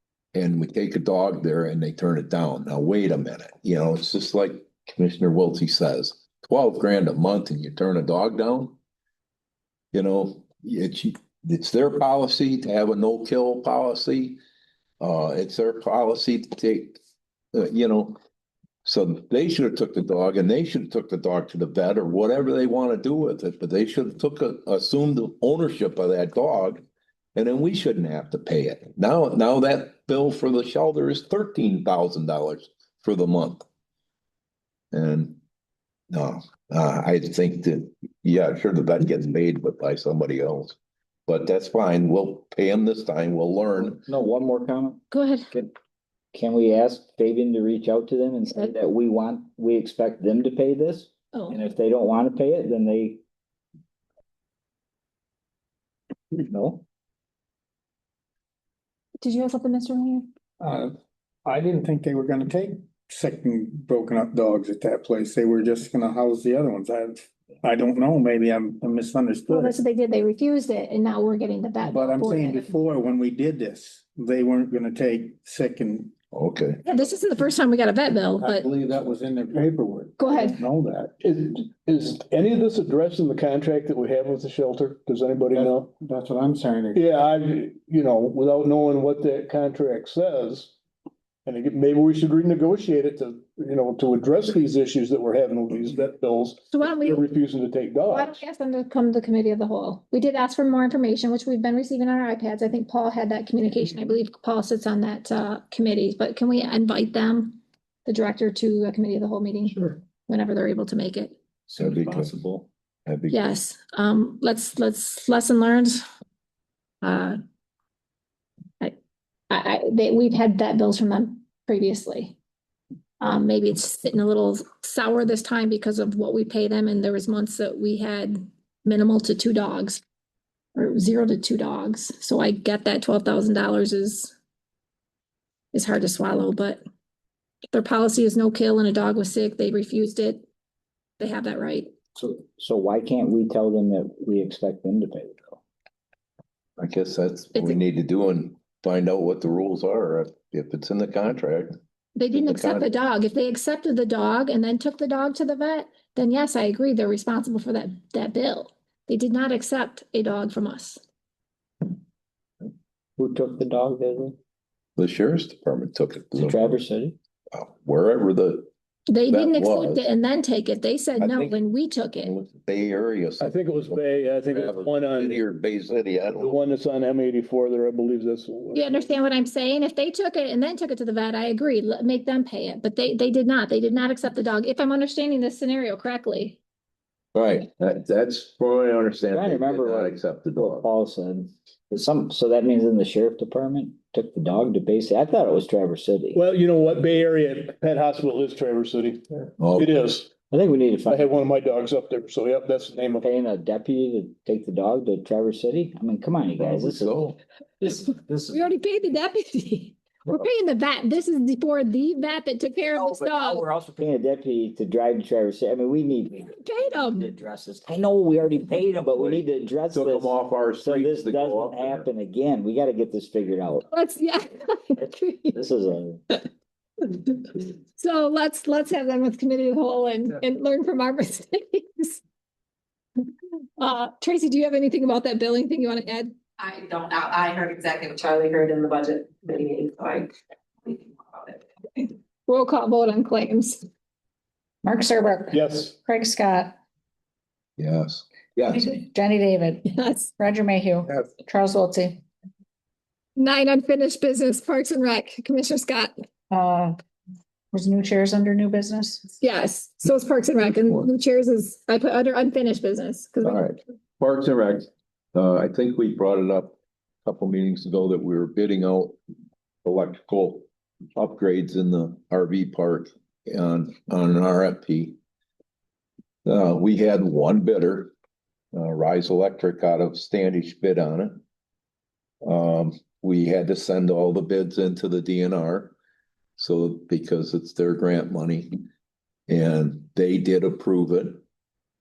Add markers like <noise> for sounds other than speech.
And we take a dog there and they turn it down. Now, wait a minute, you know, it's just like Commissioner Wiltie says, twelve grand a month and you turn a dog down? You know, it's, it's their policy to have a no-kill policy. Uh, it's their policy to take, uh, you know, so they should have took the dog and they should have took the dog to the vet or whatever they want to do with it, but they should have took a, assumed ownership of that dog. And then we shouldn't have to pay it. Now, now that bill for the shelter is thirteen thousand dollars for the month. And no, uh, I think that, yeah, sure, the vet gets paid, but by somebody else. But that's fine. We'll pay him this time. We'll learn. No, one more comment. Go ahead. Can, can we ask Fabian to reach out to them and say that we want, we expect them to pay this? And Oh, if they don't wanna pay it, then they. No, did you have something, Mr. Mayor? Uh, I didn't think they were gonna take sick and broken up dogs at that place. They were just gonna house the other ones. I, I don't know, maybe I'm I'm Well, misunderstood. that's what they did. They refused it and now we're getting the vet. But I'm for saying it. before, when we did this, they weren't gonna take sick and. Okay. Yeah, this isn't the first time we got a vet bill, I but believe that was in their paperwork. Go ahead. I didn't Know that. Is, is any of this addressed in the contract that we have with the shelter? Does anybody know? That's what I'm saying. Yeah, I, you know, without knowing what that contract says. And again, maybe we should renegotiate it to, you know, to address these issues that we're having with these vet bills. so why don't we, They're refusing to take why don't dogs. we ask them to come to the committee of the whole? We did ask for more information, which we've been receiving on our iPads. I think Paul had that communication. I believe Paul sits on that uh committee, but can we invite them? The director to a committee of the whole meeting? Whenever they're able to make it. That'd be good. That'd be good. Yes, um, let's, let's, lesson learned. Uh. I, I, I, they, we've had vet bills from them previously. Um, maybe it's sitting a little sour this time because of what we pay them and there was months that we had minimal to two dogs. Or zero to two dogs, so I get that twelve thousand dollars is. Is hard to swallow, but their policy is no kill and a dog was sick, they refused it. They have that right. so, so why can't we tell them that we expect them to pay the bill? I guess that's what It's we a- need to do and find out what the rules are, if, if it's in the contract. They didn't the accept the dog. If they accepted the dog and then took the dog to the vet, then yes, I agree, they're responsible for that, that bill. They did not accept a dog from us. Who took the dog there? The sheriff's department took it. To Traverse City? Uh, Wherever the, They That didn't was- accept it and then take it. They said I no think- when we took it. Bay Area. I think it was Bay, I think it was one on, City the or Bay City, I don't. one that's on M eighty-four there, I believe that's. the one. You understand what I'm saying? If they took it and then took it to the vet, I agree, let, make them pay it, but they, they did not. They did not accept the dog, if I'm understanding this scenario correctly. Right, that, that's from what I understand. Trying to they did remember not what- Accept the What dog. Paul said, But some, so that means in the sheriff department took the dog to base, I thought it was Traverse City. Well, you know what, Bay Area Pet Hospital is Traverse City. Oh, It is. I think we need to I find. had one of my dogs up there, so yep, that's the name of it. paying a deputy to take the dog to Traverse City? I mean, come on, you guys, probably this is, so. <laughs> this, this We is. already paid the deputy. <laughs> We're paying the vet. This is before the vet that took care of No, this but now dog. We're also paying a deputy to drive to Traverse City, I mean, we need Paid to him. address this, I know we already paid him, but we need to address Took this. them off our So streets this to go doesn't up there. happen again, we gotta get this figured out, Let's, yeah. <laughs> I agree. this is a. So let's, let's have them with committee of the whole and, and learn from our <laughs> mistakes. Uh, Tracy, do you have anything about that billing thing you want to add? I don't know. I heard exactly what Charlie heard in the budget meeting, so I. we can talk about it. Roll call vote on claims. Mark Serbrook. Yes. Craig Scott. Yes, yes. Jenny David. Yes. Roger Mayhew. Yes. Charles Wiltie. Nine unfinished business, Parks and Rec, Commissioner Scott. Uh, was new chairs under new business? Yes, so it's Parks and Rec and new chairs is, I put under unfinished business. 'cause we- All right. Parks and Rec, uh, I think we brought it up a couple meetings ago that we were bidding out electrical upgrades in the RV park on, on an RFP. Uh, we had one bidder, uh, Rise Electric out of Standish bid on it. Um, we had to send all the bids into the DNR. So, because it's their grant money and they did approve it.